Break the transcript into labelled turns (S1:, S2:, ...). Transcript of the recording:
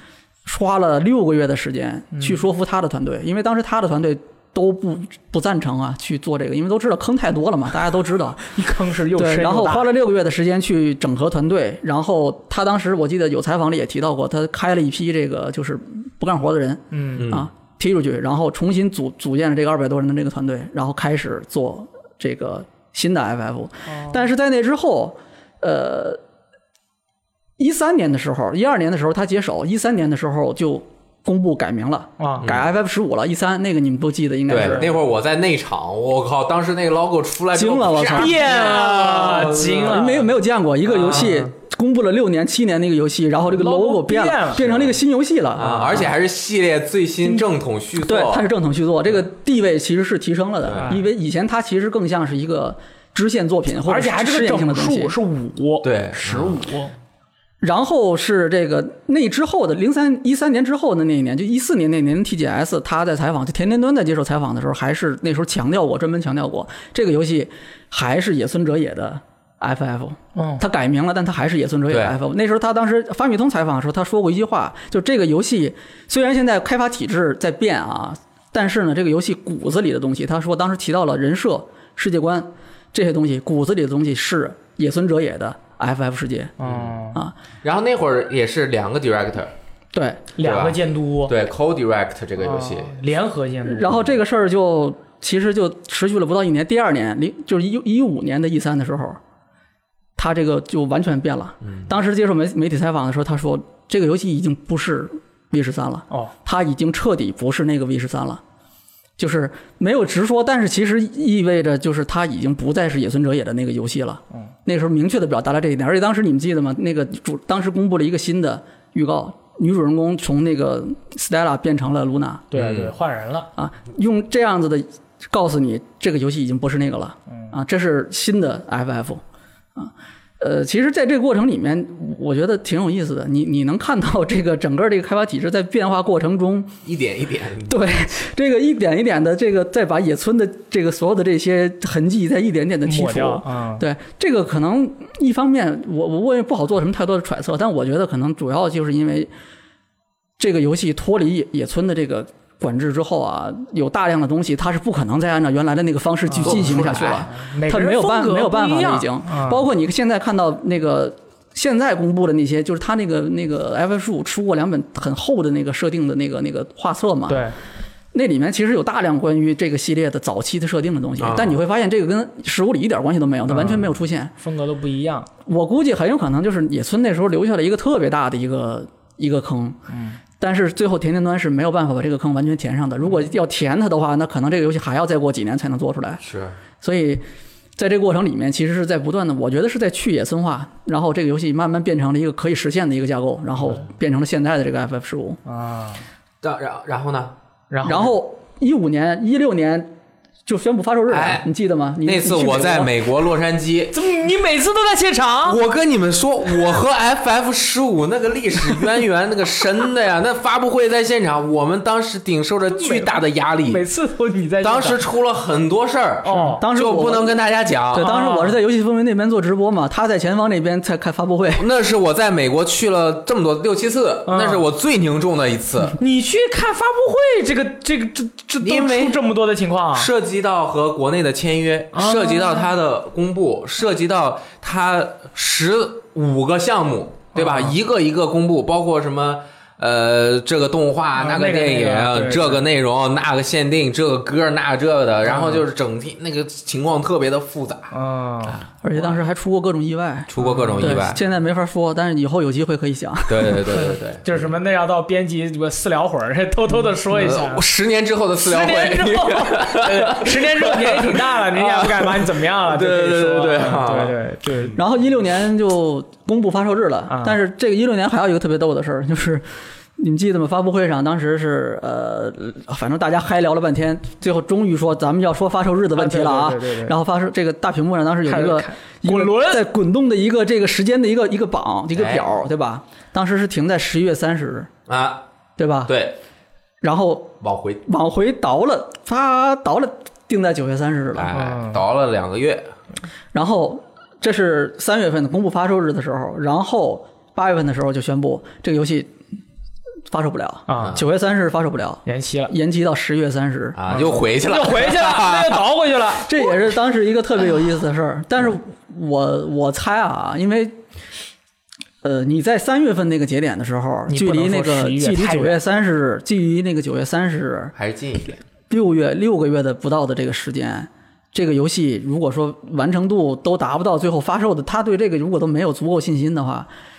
S1: 花了六个月的时间去说服他的团队，因为当时他的团队都不不赞成啊去做这个，因为都知道坑太多了嘛，大家都知道。
S2: 一坑是又
S1: 对，
S2: 深
S1: 然
S2: 又
S1: 后花
S2: 大。
S1: 了六个月的时间去整合团队，然后他当时我记得有采访里也提到过，他开了一批这个就是不干活的人，
S3: 嗯
S2: 嗯，
S1: 啊踢出去，然后重新组组建了这个二百多人的这个团队，然后开始做这个新的 FF。但
S2: 哦
S1: 是在那之后，呃，一三年的时候，一二年的时候他接手，一三年的时候就公布改名了，
S2: 啊，
S1: 改 FF 十五了。一三那个你们都记得应该
S3: 对
S1: 是，
S3: 那会儿我在内场，我靠，当时那个 logo 出来之后啊
S1: 惊了我操
S2: 变了，惊了，
S1: 啊没有没有见过一个游戏公布了六年七年那个游戏，然后这个
S2: logo
S1: logo 变
S2: 变了
S1: 了，变成了一个新游戏了
S3: 啊，而且还是系列最新正统续作，
S1: 对，它是正统续作，这个地位其实是提升了的，
S2: 对
S1: 因为以前它其实更像是一个支线作品，或者
S2: 而且还
S1: 试
S2: 是个
S1: 验性的
S2: 整
S1: 东西
S2: 数。是五，
S3: 对
S2: 十五，
S1: 然后是这个那之后的零三一三年之后的那一年，就一四年那年 TGS，他在采访，就田田端在接受采访的时候，还是那时候强调过，专门强调过这个游戏还是野村哲也的 FF。
S2: 嗯，
S1: 他改名了，但他还是野村哲也
S3: 对
S1: FF。那时候他当时发米通采访的时候，他说过一句话，就这个游戏虽然现在开发体制在变啊，但是呢，这个游戏骨子里的东西，他说当时提到了人设、世界观这些东西，骨子里的东西是野村哲也的 FF 世界
S2: 嗯，
S1: 啊。
S3: 然后那会儿也是两个 director，
S1: 对，
S2: 两个监督，
S1: 哦
S3: 对 co-direct 这个游戏
S2: 啊，联合监督，
S1: 然后这个事儿就其实就持续了不到一年，第二年零就是一一五年的 E 三的时候，他这个就完全变了。当时接受媒媒体采访的时候，他说这个游戏已经不是 V 十三了。
S2: 哦，
S1: 它已经彻底不是那个 V 十三了，就是没有直说，但是其实意味着就是它已经不再是野村哲也的那个游戏了。嗯，那时候明确的表达了这一点，而且当时你们记得吗？那个主当时公布了一个新的预告，女主人公从那个 Stella 变成了 Luna
S2: 对对，换人了，
S1: 啊，用这样子的告诉你，这个游戏已经不是那个了
S2: 嗯
S1: 啊，这是新的 FF 啊。呃，其实，在这个过程里面，我觉得挺有意思的。你你能看到这个整个这个开发体制在变化过程中，
S3: 一点一点，
S1: 对，这个一点一点的，这个再把野村的这个所有的这些痕迹，再一点点的剔
S2: 抹
S1: 除。
S2: 掉，嗯，
S1: 对，这个可能一方面，我我我也不好做什么太多的揣测，但我觉得可能主要就是因为这个游戏脱离野野村的这个管制之后啊，有大量的东西它是不可能再按照原来的那个方式
S2: 啊
S1: 去进行下去了。
S2: 每
S1: 他
S2: 个人
S1: 没有
S2: 风
S1: 办
S2: 格
S1: 没有办法
S2: 不一
S1: 了，
S2: 样
S1: 已经。
S2: 嗯
S1: 包括你现在看到那个现在公布的那些，就是他那个那个 F 十五出过两本很厚的那个设定的那个那个画册嘛，
S2: 对，
S1: 那里面其实有大量关于这个系列的早期的设定的东西
S3: 啊，
S1: 但你会发现这个跟十五里一点关系都没有，它完全没有出现。
S2: 风格都不一样，
S1: 我估计很有可能就是野村那时候留下了一个特别大的一个一个坑，
S3: 嗯
S1: 但是最后田田端是没有办法把这个坑完全填上的。如果要填它的话，那可能这个游戏还要再过几年才能做出来。
S3: 是
S1: 所以在这个过程里面，其实是在不断的，我觉得是在去野村化，然后这个游戏慢慢变成了一个可以实现的一个架构，然
S3: 嗯
S1: 后变成了现在的这个 FF 十五。
S2: 啊，
S3: 然然然后呢？
S2: 然后
S1: 然后一五年、一六年就宣布发售日了，
S3: 哎
S1: 你记得吗？你
S3: 那次
S1: 你去
S3: 我在美
S1: 美
S3: 国洛杉矶，
S2: 怎么你每次都在现 场？
S3: 我跟你们说，我和 FF 十五那个历史渊源那个深的呀，那发布会在现场，我们当时顶受着巨大的压力，
S2: 每次都你在现场，
S3: 当时出了很多事儿，
S2: 哦
S1: 当时
S3: 就
S1: 我
S3: 不能跟大家讲。
S1: 对，当时
S2: 啊
S1: 我是在游戏风云那边做直播嘛，他在前方那边在开发 布会。
S3: 那是我在美国去了这么多六七次，
S2: 嗯
S3: 那是我最凝重的一次，
S2: 你去看发布会，这个这个这这
S3: 因
S2: 都
S3: 为
S2: 出这么多的情况啊，
S3: 涉及到和国内的签约，
S2: 啊
S3: 涉及到它的公布，涉及到
S2: 哦
S3: 它十五个项目，对吧？一个一个公布，包括什么呃这个动画、
S2: 啊
S3: 那
S2: 那个
S3: 电影、
S2: 那个对哦
S3: 这个内容、那个限定、这个歌、那这个的，然后就是整体那个情况特别的复杂，
S2: 啊，
S1: 而且当时还出过各种意外。
S3: 出过各
S2: 嗯
S3: 种意
S1: 对
S3: 外，。
S1: 现在没法说，但是以后有机会可以讲。
S3: 对对对对 对。
S2: 就是什么那要到编辑这个私聊会儿，偷偷的说一下
S3: 呃。十年之后的私
S2: 十
S3: 聊
S2: 年之后
S3: 会，，
S2: 对十年之后年纪挺大了，人家也不敢把你怎么样了，就可
S3: 对
S2: 以说
S3: 对对对
S2: 嗯
S3: 啊
S2: 对对对，
S1: 然后一六年就公布发售日了，
S2: 啊
S1: 但是这个一六年还有一个特别逗的事儿，就是你们记得吗？发布会上当时是呃，反正大家嗨聊了半天，最后终于说咱们要说发售日的问题了啊。
S2: 啊对对对对对
S1: 然后发售这个大屏幕上当时有一个
S2: 看
S1: 一个
S2: 滚轮
S1: 在滚动的一个这个时间的一个一个榜一个
S3: 哎
S1: 表，对吧？当时是停在十一月三十日，
S3: 啊，
S1: 对吧？
S3: 对，
S1: 然后
S3: 往回
S1: 往回倒了，啪倒了，定在九月三十日了。
S2: 嗯
S3: 哎倒了两个月，
S1: 然后这是三月份的公布发售日的时候，然后八月份的时候就宣布这个游戏发售不了，
S2: 啊，
S1: 九月三十日发售不了，
S2: 延期 了，
S1: 延期到十月三十。
S3: 啊，又回去了，
S2: 嗯又回去了，那又倒回去了。
S1: 这也是当时一个特别有意思的事
S2: 嗯
S1: 儿。但是我我猜啊，因为。呃，你在三月份那个节点的时候，
S2: 你
S1: 距
S2: 不能
S1: 离那
S2: 说
S1: 个
S2: 11月
S1: 距离
S2: 太
S1: 九
S2: 远
S1: 月三十日，距离那个九月三十日，
S3: 还是近一点，
S1: 六月六个月的不到的这个时间，这个游戏如果说完成度都达不到最后发售的，他对这个如果都没有足够信心的话，